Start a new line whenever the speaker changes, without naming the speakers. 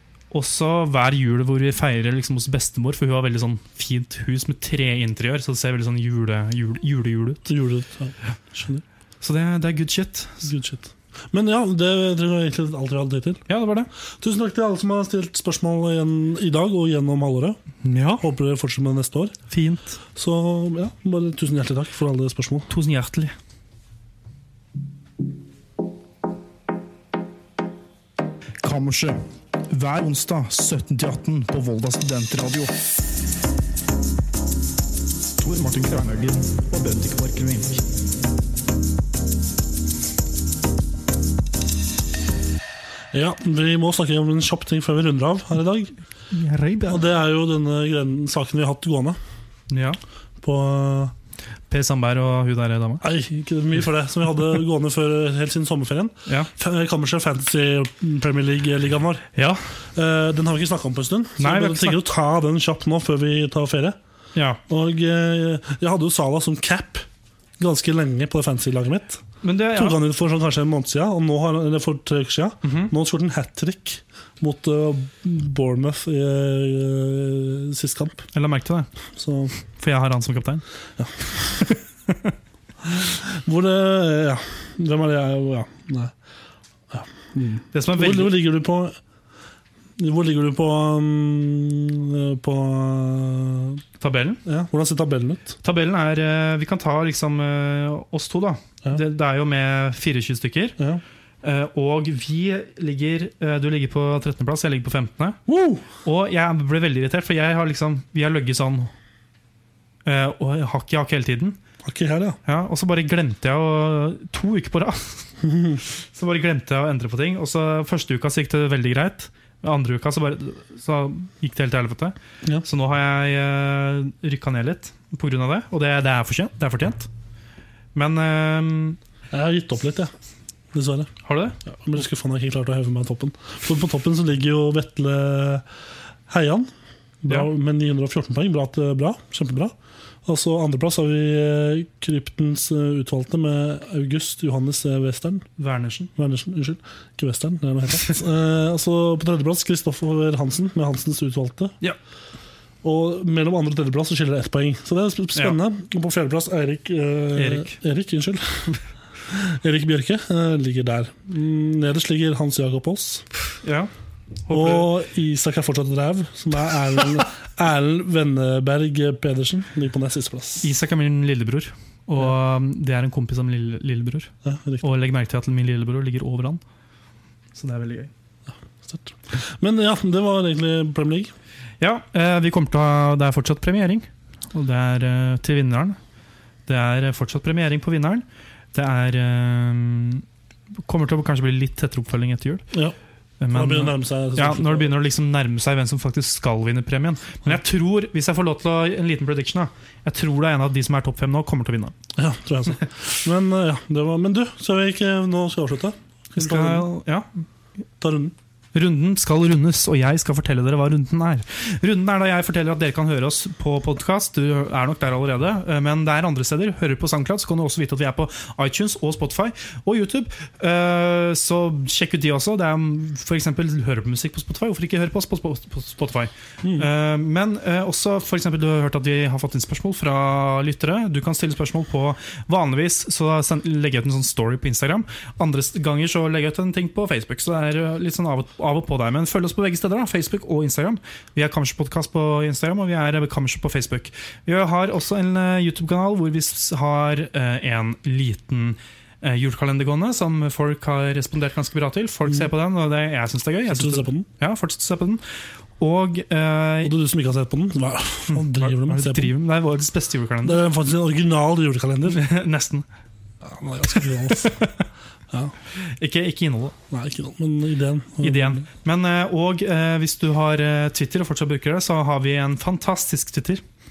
Og så hver jul hvor vi feirer liksom hos bestemor, for hun har veldig sånn fint hus med treinteriør, så det ser veldig sånn jule- jule- julejul ut.
Så gjorde du ja, Skjønner.
Så det, det er good shit.
Good shit. Men ja, det tror jeg egentlig alt vi hadde tid til.
Ja, det var det.
Tusen takk til alle som har stilt spørsmål igjen i dag og gjennom halvåret.
Ja,
Håper dere fortsetter med det neste år.
Fint.
Så ja, bare tusen hjertelig takk for alle spørsmål.
Tusen hjertelig.
Kammerset. Hver onsdag 17-18 på Volda studentradio. Tor Martin Kvernhaugen og Bendik Borchgrevink.
Ja, Vi må snakke om en kjapp ting før vi runder av her i dag. Og det er jo denne gren- saken vi har hatt gående
Ja.
på
Per Sandberg og hun der dama.
Nei, ikke mye for det. Som vi hadde gående før helt siden sommerferien.
Ja.
F- Kammerset Fantasy Premier League-ligaen vår.
Ja.
Eh, Den har vi ikke snakka om på en stund, så
Nei, vi
vi
har ikke
tenker å ta den kjapt nå før vi tar ferie.
ja.
Og eh, jeg hadde jo Sala som cap ganske lenge på det fantasy-laget mitt.
Men det,
Tok
ja.
han ut for sånn, kanskje en måned siden, og nå har, eller for tre uker siden.
Mhm.
Nå har han skåret en hat trick mot eh, Bournemouth i eh, sist kamp.
Jeg la merke til det,
Så,
for jeg har han som kaptein.
hvor det Ja, hvem er det jeg Ja, nei.
Det som er
Hvor,
veldig
hvor ligger du på Hvor ligger du på um, På
Tabellen
ja, Hvordan ser tabellen ut?
Tabellen er eh, Vi kan ta liksom eh, oss to, da.
Ja.
Det, det er jo med 24 stykker.
Ja.
Eh, Og vi ligger eh, Du ligger på 13.-plass, jeg ligger på 15.
Woo!
Og jeg ble veldig irritert, for jeg har liksom vi har løgget sånn eh, og hakk i hakk hele tiden.
Ikke her, ja.
Ja, og så bare glemte jeg å To uker på rad Så bare glemte jeg å endre på ting. Og så Første uka så gikk det veldig greit. Andre uka så, bare, så gikk det helt til helvete.
Ja.
Så nå har jeg uh, rykka ned litt pga. det, og det, det, er fortjent, det er fortjent. Men eh,
Jeg har gitt opp litt, jeg. Dessverre.
har du det?
Ja, men jeg skuffa når jeg ikke klarte å heve meg i toppen. For på toppen så ligger jo Vetle Heian bra,
Ja.
med 914 poeng. Bra, til- bra, Kjempebra. Og så andreplass har vi eh, Kryptens eh, utvalgte med August Johannes eh, Western.
Wernersen.
Wernersen, unnskyld. Ikke Western, det er noe helt annet. Eh, og så på tredjeplass Kristoffer Hansen med Hansens utvalgte.
Ja.
Og mellom andre og tredjeplass så skiller det ett poeng. Så det er sp- spennende. Og på fjerdeplass Eirik eh,
Erik.
Erik, unnskyld. Erik Bjørke eh, ligger der. Mm, Nederst ligger Hans Jakob Aas.
Ja. Håper,
Og Isak er fortsatt ræv, som er Erlend, Erlend Venneberg Pedersen. Ligger på nest sisteplass.
Isak er min lillebror, og eh, det er en kompis av min lille, lillebror.
Ja, riktig.
Og legg merke til at min lillebror ligger over han. Så det er veldig gøy.
Sterkt. Men ja, det var egentlig Premier League.
Ja, eh, vi kommer til å ha Det er fortsatt premiering. Og det er eh, til vinneren. Det er eh, fortsatt premiering på vinneren. Det er eh, Kommer til å kanskje bli litt tettere oppfølging etter jul.
Ja,
Men,
da begynner det å nærme seg
ja, når det begynner å liksom nærme seg hvem som faktisk skal vinne premien. Men jeg tror, hvis jeg får lov til å, en liten prediction, da, jeg tror det er en av de som er topp fem nå, kommer til å vinne.
Ja, tror jeg også. Men, eh, ja, det var, men du, så vi ikke, nå skal vi avslutte. Skal vi ta runden?
Skal, ja,
Ta runden.
Runden skal rundes, og jeg skal fortelle dere hva runden er. Runden er da jeg forteller at dere kan høre oss på podkast. Du er nok der allerede, eh, men det er andre steder. Hører du på SoundCloud, så kan du også vite at vi er på iTunes og Spotify og YouTube. Eh, Så sjekk ut de også. Det er mm, for eksempel hører du på musikk på Spotify, hvorfor ikke høre på oss på Spo- på Spotify?
Mm.
Eh, Men eh, også for eksempel, du har hørt at vi har fått inn spørsmål fra lyttere. Du kan stille spørsmål på vanligvis, så send, legger jeg ut en sånn story på Instagram. Andre s- ganger så legger jeg ut en ting på Facebook. Så det er eh, litt sånn av, og- av og på deg. Men følg oss på begge steder, da. Facebook og Instagram. Vi er Kammerspodkast på Instagram, og vi er eh, Kammerset på Facebook. Vi har også en eh, YouTube-kanal hvor vi s- har eh, en liten eh, julekalender gående, som folk har respondert ganske bra til. Folk ser på den, og det, jeg syns det er gøy. Jeg
Skal
synes
Mm. du se på den?
det- ja, fortsett å se på den. Og eh,
Og du, du som ikke har sett på den, hva faen driver du
hva
med?
er
Se
det
på den.
driver med? Det er vår beste julekalender.
Det er faktisk en original julekalender.
Nesten.
Ja, den er ganske original, ass.
Ikke, ikke innholdet.
Nei, ikke noe, men ideen. Mm.
Ideen. Men, eh, og eh, hvis du har eh, Twitter og fortsatt bruker det, så har vi en fantastisk Twitter.